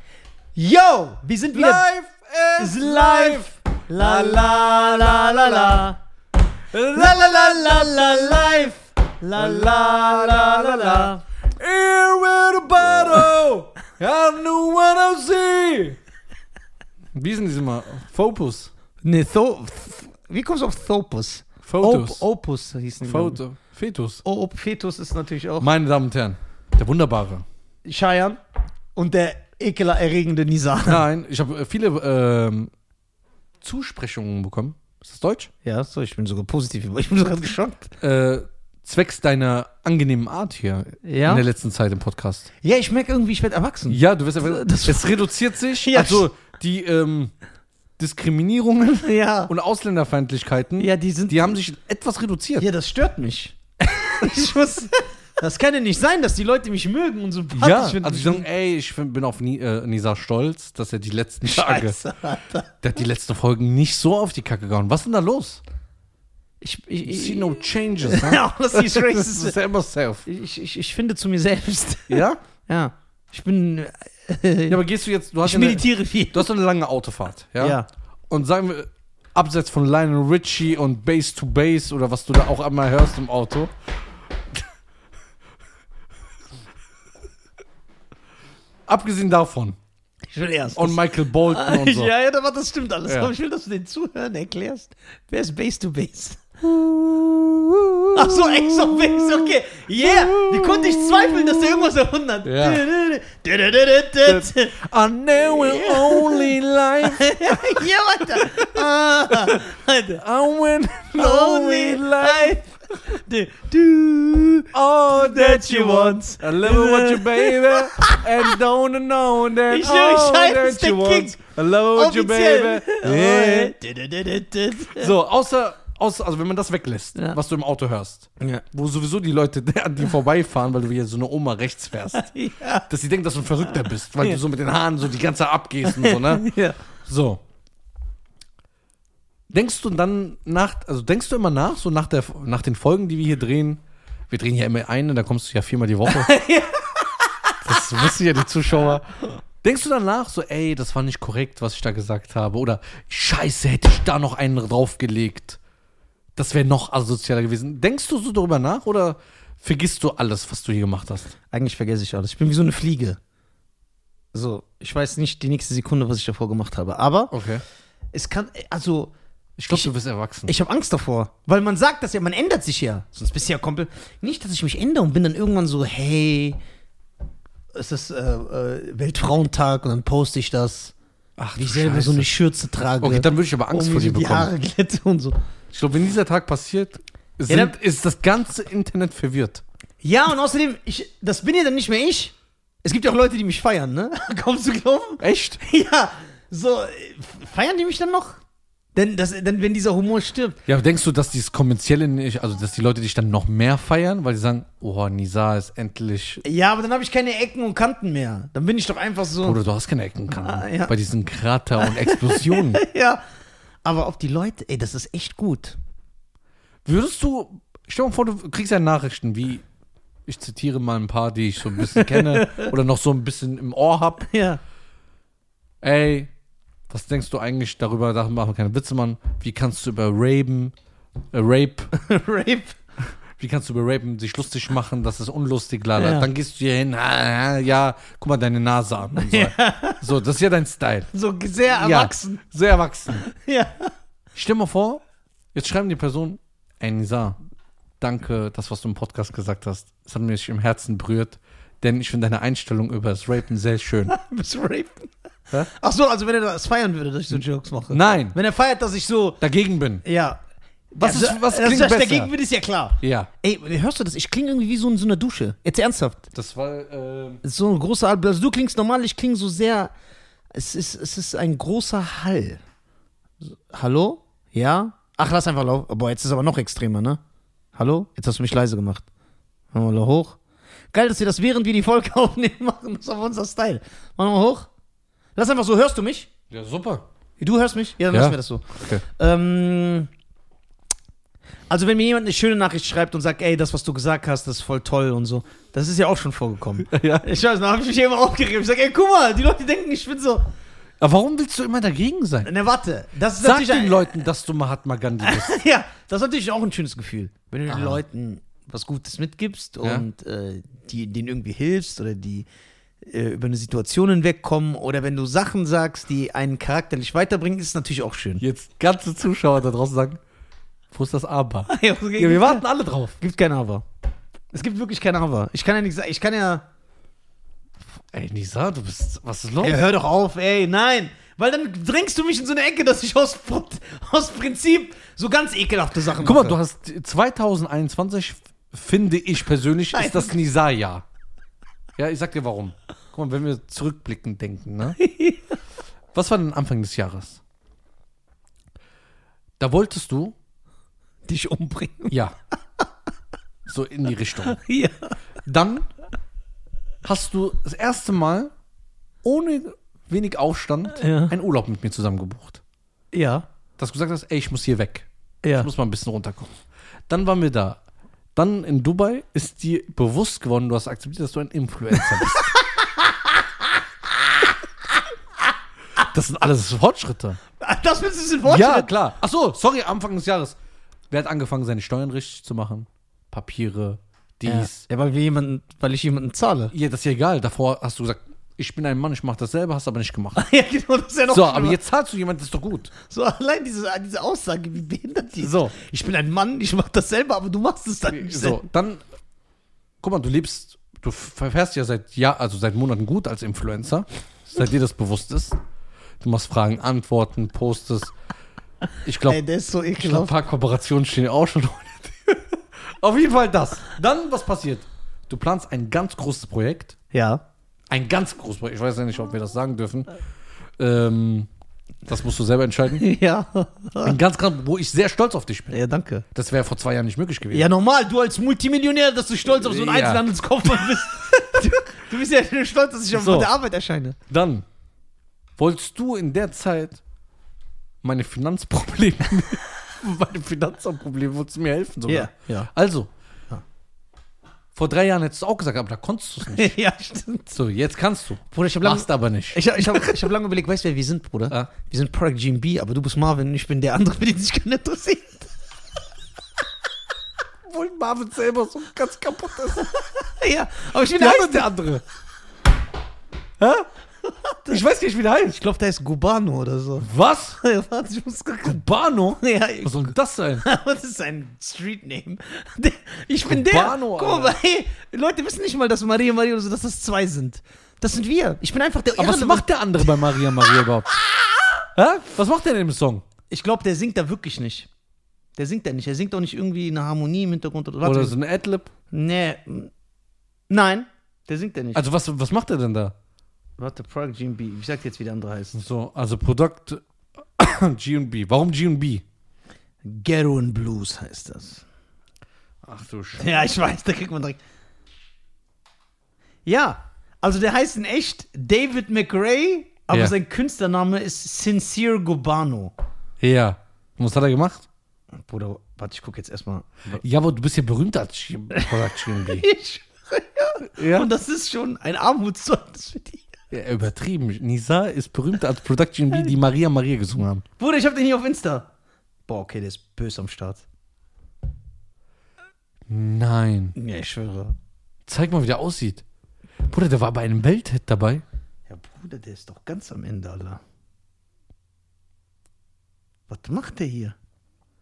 Yo! Wir sind wieder. Life is life. La la la la la. La la la la la life. La la la la la. Here with a bottle. I knew what I see. Wie sind diese mal? Fopus. Ne, Tho. Th- Wie kommst du auf Thopus? Fotos. Op Opus hießen die. Foto. Foto. Fetus. Oh, Op Fetus ist natürlich auch. Meine Damen und Herren, der Wunderbare. Cheyenne und der ekelerregende Nisa. Nein, ich habe äh, viele ähm, Zusprechungen bekommen. Ist das Deutsch? Ja, so, ich bin sogar positiv. Ich bin sogar geschockt. Äh, zwecks deiner angenehmen Art hier Ja? in der letzten Zeit im Podcast. Ja, ich merke irgendwie, ich werde erwachsen. Ja, du wirst einfach. Das- es reduziert sich. Ja, also die ähm, Diskriminierungen Ja. und Ausländerfeindlichkeiten, Ja, die sind. die haben sich etwas reduziert. Ja, das stört mich. ich muss. Das kann ja nicht sein, dass die Leute mich mögen und sympathisch Ja, finden. also ich sagen, ey, ich find- bin auf Ni äh, Nisa stolz, dass er die letzten Tage, Scheiße, Alter. der hat die letzten Folgen nicht so auf die Kacke gehauen. Was ist denn da los? Ich, ich, Ich ich, see no changes. ne? Ja, das ist das ist racist. selber self. Ich, ich, ich finde zu mir selbst. Ja? Ja. Ich bin. äh, Ja, aber gehst du jetzt, du hast, ich ja eine, meditiere viel. du hast so eine lange Autofahrt, ja? Ja. Und sagen wir, abseits von Lionel Richie und Bass to Bass oder was du da auch einmal hörst im Auto, abgesehen davon Ich will erst. und Michael Bolton und so. Ja, ja, aber das stimmt alles. Ja. Aber ich will, dass du den Zuhörern erklärst. Wer ist Base to Base? Ach so, Ace of Base, okay. Yeah, wie konnte ich zweifeln, dass der irgendwas erfunden hat? Ja. Ja. I know we're only life, Ja, Alter. Ah, Alter. I'm when Only only life, life. Du, du. all that you want. wants. I love you, what you baby, and don't know that Ich schwöre, all Scheiße, that ist der you King. want. I love what you Offiziell. baby, Du, yeah. du, du, du, du. So, außer, außer, also wenn man das weglässt, Ja. was du im Auto hörst, Ja. wo sowieso die Leute an dir vorbeifahren, weil du hier so eine Oma rechts fährst, Ja. dass sie denken, dass du ein Verrückter bist, weil Ja. du so mit den Haaren so die ganze Zeit abgehst und so, ne? Ja. So. Denkst du dann nach, also denkst du immer nach, so nach, der, nach den Folgen, die wir hier drehen? Wir drehen ja immer eine, da kommst du ja viermal die Woche. das wissen ja die Zuschauer. Denkst du danach so, ey, das war nicht korrekt, was ich da gesagt habe? Oder Scheiße, hätte ich da noch einen draufgelegt? Das wäre noch asozialer gewesen. Denkst du so darüber nach oder vergisst du alles, was du hier gemacht hast? Eigentlich vergesse ich alles. Ich bin wie so eine Fliege. So, ich weiß nicht die nächste Sekunde, was ich davor gemacht habe. Aber Okay. es kann, also, Ich glaube, du bist erwachsen. ich habe Angst davor. Weil man sagt das ja, man ändert sich ja. Sonst bist du ja komplett. Nicht, dass ich mich ändere und bin dann irgendwann so, hey, es ist äh, äh, Weltfrauentag und dann poste ich das. Ach, Wie du ich selber so eine Schürze trage. Okay, dann würde ich aber Angst irgendwie vor dir so die bekommen. Haare glätte und so. Ich glaube, wenn dieser Tag passiert, sind, dann- ist das ganze Internet verwirrt. Ja, und außerdem, ich, das bin ja dann nicht mehr ich. Es gibt ja auch Leute, die mich feiern, ne? Kommst du glauben? Echt? Ja, so, äh, feiern die mich dann noch? Denn, das, denn wenn dieser Humor stirbt. Ja, aber denkst du, dass dieses kommerzielle nicht, also dass die Leute dich dann noch mehr feiern, weil sie sagen, oh, Nisa ist endlich. Ja, aber dann habe ich keine Ecken und Kanten mehr. Dann bin ich doch einfach so. Oder du hast keine Eckenkanten. Ah, ja. Bei diesen Krater und Explosionen. Ja. Aber ob die Leute, ey, das ist echt gut. Würdest du, stell dir mal vor, du kriegst ja Nachrichten wie, ich zitiere mal ein paar, die ich so ein bisschen kenne oder noch so ein bisschen im Ohr hab. Ja. Ey, was denkst du eigentlich darüber? Da machen wir keine Witze, Mann. Wie kannst du über Raben, äh, Rape Rape. wie kannst du über Rapen sich lustig machen, das ist unlustig, lala. Ja. Dann gehst du hier hin, ah, ah, ja, guck mal deine Nase an. Und so. so, das ist ja dein Style. So sehr erwachsen. Ja, sehr erwachsen. Ja. Stell mal vor, jetzt schreiben die Personen, ey Nisa, danke, das, was du im Podcast gesagt hast, das hat mich im Herzen berührt, denn ich finde deine Einstellung über das Rapen sehr schön. Bis Hm. Rape. Hä? Ach so, also wenn er das feiern würde, dass ich so Jokes mache. Nein, Wenn er feiert, dass ich so, dagegen bin. ja. Was ja, ist- so- was dass klingt ich besser? dagegen bin, ist ja klar. Ja, Ey, hörst du das? Ich klinge irgendwie wie so in so einer Dusche. Jetzt ernsthaft. das war, ähm, Es ist so ein großer Hall. Also du klingst normal, ich klinge so sehr. Es ist, es ist ein großer Hall. So, Hallo? Ja? Ach, lass einfach laufen. Boah, jetzt ist aber noch extremer, ne? Hallo? Jetzt hast du mich leise gemacht. Machen wir mal hoch. Geil, dass wir das während wir die Folge aufnehmen machen. Das ist aber unser Style. Machen wir mal hoch. Lass einfach so. Hörst du mich? ja, super. Du hörst mich? Ja, dann Ja. lassen wir das so. Okay. Ähm, Also wenn mir jemand eine schöne Nachricht schreibt und sagt, ey, das, was du gesagt hast, das ist voll toll und so, das ist ja auch schon vorgekommen. Ja. Ich weiß, da habe ich mich immer aufgeregt. Ich sage, ey, guck mal, die Leute denken, ich bin so. Aber warum willst du immer dagegen sein? Ne, warte, das ist Sag natürlich den ein- Leuten, dass du Mahatma Gandhi bist. Ja, das ist natürlich auch ein schönes Gefühl, wenn du den Aha. Leuten was Gutes mitgibst Ah. Ja. und äh, die, denen irgendwie hilfst oder die äh, über eine Situation hinwegkommen oder wenn du Sachen sagst, die einen charakterlich weiterbringen, ist natürlich auch schön. Jetzt ganze Zuschauer da draußen sagen, wo ist das Aber? Ja, Ja, wir warten alle drauf. Gibt kein Aber. Es gibt wirklich kein Aber. Ich kann ja nichts sagen. Ich kann ja. Ey, Nisa, du bist, was ist los? Ey, hör doch auf, ey, nein. Weil dann drängst du mich in so eine Ecke, dass ich aus, aus Prinzip so ganz ekelhafte Sachen Guck mal, mache. du hast 2021, finde ich persönlich, Nein. ist das Nisa-Jahr. Ja, ich sag dir warum. Guck mal, wenn wir zurückblickend denken, ne? Was war denn Anfang des Jahres? Da wolltest du, dich umbringen. ja, so in die Richtung. Ja. Dann hast du das erste Mal ohne wenig Aufstand Ja. einen Urlaub mit mir zusammen gebucht. Ja. Dass du gesagt hast, ey, ich muss hier weg. Ja. Ich muss mal ein bisschen runterkommen. Dann waren wir da. Dann in Dubai ist dir bewusst geworden, du hast akzeptiert, dass du ein Influencer bist. das sind alles Fortschritte. Ah, Das willst du jetzt in Worte Ja, retten? klar. Ach so, sorry, Anfang des Jahres. Wer hat angefangen, seine Steuern richtig zu machen? Papiere, Ja. dies. ja, weil wir jemanden, weil ich jemanden zahle. Ja. das ist ja egal. Davor hast du gesagt, ich bin ein Mann, ich mache das selber, hast aber nicht gemacht. ja, genau, das ist ja noch So, schlimmer. aber jetzt zahlst du jemand, das ist doch gut. so allein diese, diese Aussage, wie behindert die. ist. So. Ich bin ein Mann, ich mach das selber, aber du machst es dann nicht. So, selber. dann, guck mal, du lebst, du verfährst ja seit Jahr, also seit Monaten gut als Influencer, seit dir das bewusst ist. Du machst Fragen, Antworten, postest. Ich Ey, glaube, der ist so ich glaub, ein ekelhaft. paar Kooperationen stehen auch schon. vor der Tür. Auf jeden Fall das. Dann, was passiert? Du planst ein ganz großes Projekt. Ja. Ein ganz großes Projekt. Ich weiß ja nicht, ob wir das sagen dürfen. Ähm, das musst du selber entscheiden. Ja. Ein ganz, ganz, wo ich sehr stolz auf dich bin. Ja, danke. Das wäre vor zwei Jahren nicht möglich gewesen. Ja, normal, du als Multimillionär, dass du stolz auf so einen Ja. Einzelhandelskaufmann bist. Du, du bist ja nur stolz, dass ich auf So. der Arbeit erscheine. Dann wolltest du in der Zeit meine Finanzprobleme, meine Finanzprobleme, wolltest du mir helfen sogar. Ja, ja. Also, vor drei Jahren hättest du auch gesagt, aber da konntest du es nicht. ja, stimmt. So, jetzt kannst du. Bruder, ich habe lange, Ah. Machst aber nicht. ich hab, ich hab, ich hab lange überlegt, weißt du, wer wir sind, Bruder? Ja. Wir sind Product GMB, aber du bist Marvin und ich bin der andere, für den sich keiner interessiert. Obwohl Marvin selber so ganz kaputt ist. ja, aber ich bin Wie der heißt andere. der andere? Hä? Ich weiß nicht, wie der heißt. Ich glaube, der ist Gubano oder so. Was? Ja, Warte, ich muss gucken. Cubano? Ja, genau, Was soll denn das sein? das ist ein Streetname. Der- Ich bin Cubano, der. Guck mal, hey, Leute wissen nicht mal, dass Maria Maria oder so, dass das zwei sind. Das sind wir. Ich bin einfach der Aber was irrelevante- macht der andere bei Maria Maria überhaupt? Hä? Was macht der denn im Song? Ich glaube, der singt da wirklich nicht. Der singt da nicht. Er singt auch nicht irgendwie eine Harmonie im Hintergrund oder, Oder Warte. so ein Adlib? Nee. m- Nein, der singt da nicht. Also was, was macht er denn da? Warte, Product GMB. Ich sag dir jetzt, wie der andere heißt. So, also Produkt G&B. Warum G&B? Ghetto and Blues heißt das. Ach du Scheiße. Ja, ich weiß, da kriegt man direkt. Ja, also der heißt in echt David McRae, aber Ja. sein Künstlername ist Sincere Gubano. Ja. Und was hat er gemacht? Bruder, warte, ich guck jetzt erstmal. Ja, aber du bist ja berühmter als G- Produkt G&B. Ich, ja. Und das ist schon ein Armutszeugnis für die. ja, übertrieben. Nisa ist berühmter als Produkt G&B, die Maria Maria gesungen haben. Bruder, ich hab den hier auf Insta. Boah, okay, der ist böse am Start. Nein. Ja, ich schwöre. Zeig mal, wie der aussieht. Bruder, der war bei einem Welthit dabei. Ja, Bruder, der ist doch ganz am Ende, Alter. Was macht der hier?